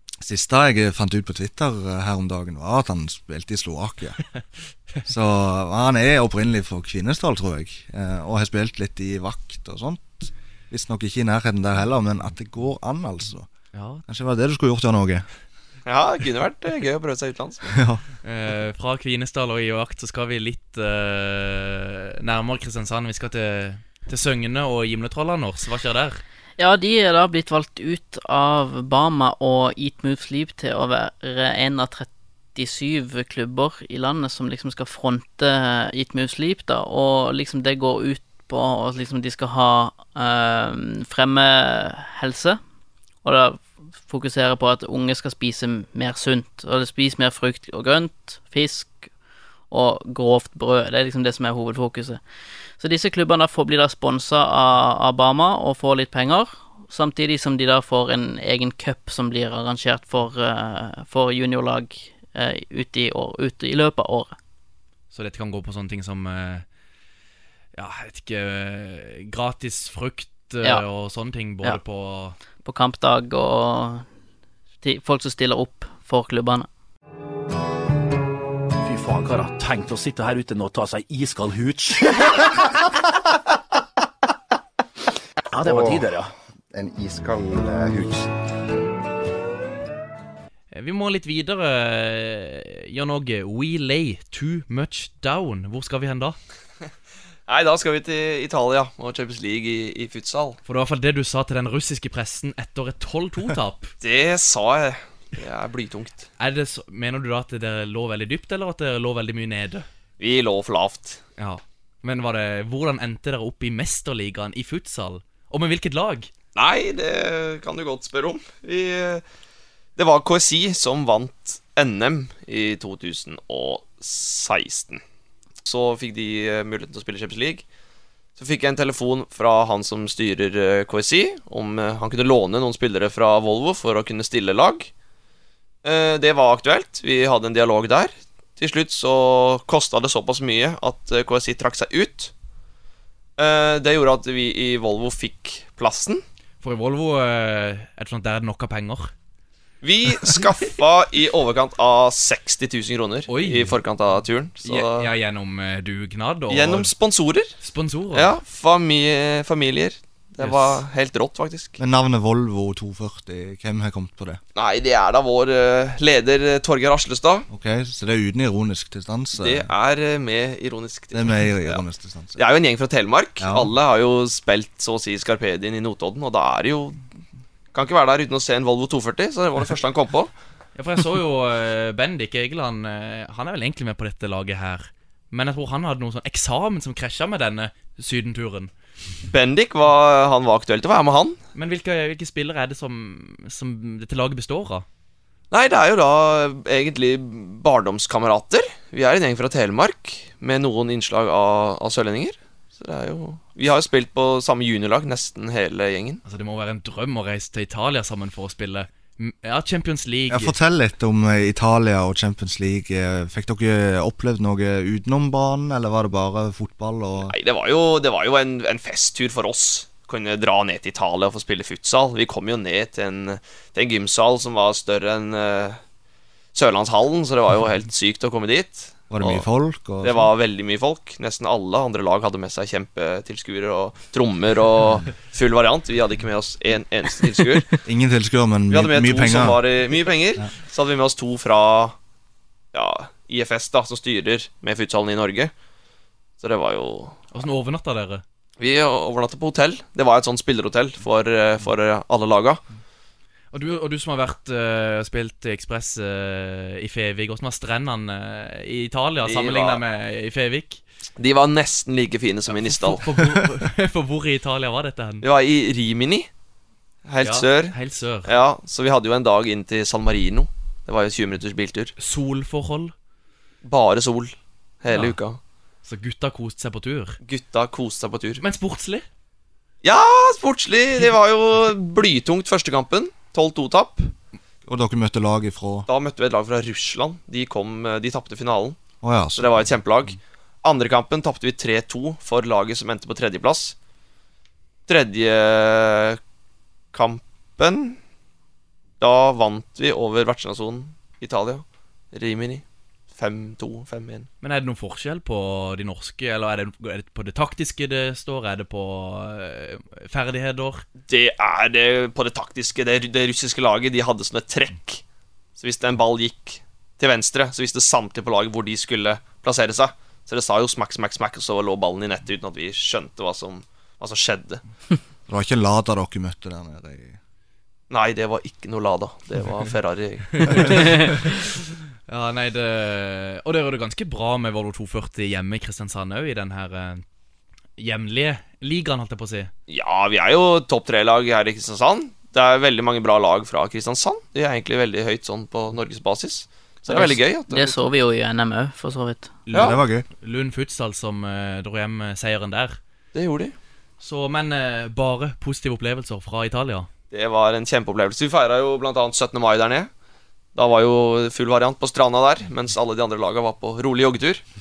Siste jeg fant ut på Twitter eh, her om dagen, var at han spilte i Slovakia. Så han er opprinnelig fra Kvinesdal, tror jeg, eh, og har spilt litt i vakt og sånt. Visstnok ikke i nærheten der heller, men at det går an, altså. Ja. Kanskje det var det du skulle gjort, Jan Åge? Ja, det kunne vært eh, gøy å prøve seg utenlands. Eh, fra Kvinesdal og i Jakt så skal vi litt eh, nærmere Kristiansand. Vi skal til, til Søgne og Gimletrollene våre. Hva skjer der? Ja, de er da blitt valgt ut av Bama og Eat Move Sleep til å være en av 37 klubber i landet som liksom skal fronte eh, Eat Move Sleep, da, og liksom det går ut på at liksom de skal ha eh, fremme helse, og da fokusere på at unge skal spise mer sunt, og spise mer frukt og grønt, fisk og grovt brød. Det er liksom det som er hovedfokuset. Så disse klubbene får bli da sponsa av, av Bama og får litt penger, samtidig som de da får en egen cup som blir arrangert for, eh, for juniorlag eh, ute i, år, ute i løpet av året. Så dette kan gå på sånne ting som eh, Ja, jeg vet ikke eh, Gratis frukt eh, Ja. og sånne ting. Ja. Både på På kampdag og ti- folk som stiller opp for klubbene. Fy faen, hva har jeg tenkt å sitte her ute nå og ta seg iskald hooch? ja, det var tider, ja. En iskald eh, hus. Eh, Vi må litt videre. eh, Jan Åge, we lay too much down. Hvor skal vi hen da? Nei, da skal vi til Italia og Champions League i, i futsal. For det var i hvert fall det du sa til den russiske pressen etter et 12-2-tap. Det sa jeg. Det er blytungt. Er det så- Mener du da at dere lå veldig dypt, eller at dere lå veldig mye nede? Vi lå for lavt. Ja. Men var det, hvordan endte dere opp i Mesterligaen i futsal? Og med hvilket lag? Nei, det kan du godt spørre om. Vi, eh, det var KSI som vant NM i 2016. Så fikk de eh, muligheten til å spille Champions League. Så fikk jeg en telefon fra han som styrer eh, KSI, om eh, han kunne låne noen spillere fra Volvo for å kunne stille lag. Eh, Det var aktuelt. Vi hadde en dialog der. Til slutt så kosta det såpass mye at eh, KSI trakk seg ut. Eh, Det gjorde at vi i Volvo fikk plassen. For i Volvo eh, er det sånn at der er det nok av penger. Vi skaffa i overkant av 60 000 kroner Oi. i forkant av turen. Så Ja, ja, gjennom eh, dugnad og gjennom sponsorer. sponsorer. Ja, fami familier. Det var helt rått, faktisk. Men navnet Volvo 240, hvem har kommet på det? Nei, det er da vår eh, leder eh, Torgeir Aslestad. Ok, Så det er uten ironisk distanse? Det er eh, med ironisk Det er med ironisk distanse. Det er jo en gjeng fra Telemark. Ja. Alle har jo spilt så å si Skarpedien i Notodden, og da er det jo Kan ikke være der uten å se en Volvo 240, så det var det første han kom på. Ja, for jeg så jo eh, Bendik Egeland eh, Han er vel egentlig med på dette laget her. Men jeg tror han hadde noe sånn eksamen som krasja med denne sydenturen. Bendik var, han var aktuell til å være med, han. Men hvilke, hvilke spillere er det som, som dette laget består av? Nei, det er jo da egentlig barndomskamerater. Vi er en gjeng fra Telemark med noen innslag av, av sørlendinger. Så det er jo Vi har jo spilt på samme juniorlag, nesten hele gjengen. Altså Det må være en drøm å reise til Italia sammen for å spille mm, Ja, Champions League. Ja, fortell litt om eh, Italia og Champions League. Eh, Fikk dere opplevd noe utenom banen, eller var det bare fotball? og... Nei, det var jo, det var jo en, en festtur for oss. Kunne dra ned til Italia og få spille futsal. Vi kom jo ned til en, til en gymsal som var større enn eh, Sørlandshallen, så det var jo helt sykt å komme dit. Var det mye Og- folk? Og Det var veldig mye folk. Nesten alle andre lag hadde med seg kjempetilskuere og trommer og full variant. Vi hadde ikke med oss en eneste tilskuer. sånn? Ingen tilskuere, men Vi mye, hadde med mye to som penger. var i mye penger. Så hadde vi med oss to fra ja, IFS, da, som styrer med futsalen i Norge. Så det var jo Åssen overnatta dere? Vi overnatta på hotell. Det var et sånt spillerhotell for, eh, for alle laga. Og du, og du som har vært eh, spilt i Ekspress eh, i Fevik, åssen var strendene eh, i Italia De sammenligna var- med i Fevik? De var nesten like fine som i Nisdal. For hvor, for hvor i Italia var dette hen? Vi var i Rimini, helt Ja, sør. Helt sør. Ja, Så vi hadde jo en dag inn til San Marino. Det var jo 20 minutters biltur. Solforhold. Bare sol hele Ja. uka. Så gutta koste seg på tur. Gutta koste seg på tur. Men sportslig? Ja, sportslig! Det var jo blytungt første kampen. 12-2-tap. Og dere møtte lag ifra Da møtte vi et lag fra Russland. De, kom, eh, de tapte finalen, Å ja, så så det var et kjempelag. Andre kampen tapte vi 3-2 for laget som endte på tredjeplass. Tredje kampen Da vant vi over vertsnasjonen Italia. Rimini. 5-2, 5-1. Men er det noen forskjell på de norske, eller er det, er det på det taktiske det står? Er det på eh, ferdigheter? det er det på det taktiske. Det, det russiske laget de hadde sånne trekk. Så hvis det en ball gikk til venstre, så visste samtlige på laget hvor de skulle plassere seg. Så det sa jo smakk, smakk, smakk, og så lå ballen i nettet uten at vi skjønte hva som, hva som skjedde. det var ikke Lada dere møtte der nede i Nei, det var ikke noe Lada. Det var Ferrari. Ja, nei, det Og det gjør det ganske bra med Volvo 240 hjemme i Kristiansand òg, i den her eh, hjemlige ligaen, holdt jeg på å si. Ja, vi er jo topp tre-lag her i Kristiansand. Det er veldig mange bra lag fra Kristiansand. De er egentlig veldig høyt sånn på norgesbasis. Så det er veldig gøy. At Det så vi jo i NM òg, for så vidt. Ja, det var gøy. Lund Futsal som eh, dro hjem eh, seieren der. det gjorde de. Så, men eh, bare positive opplevelser fra Italia. Det var en kjempeopplevelse. Vi feira jo bl.a. 17. mai der nede. Da var jo full variant på stranda der, mens alle de andre laga var på rolig joggetur.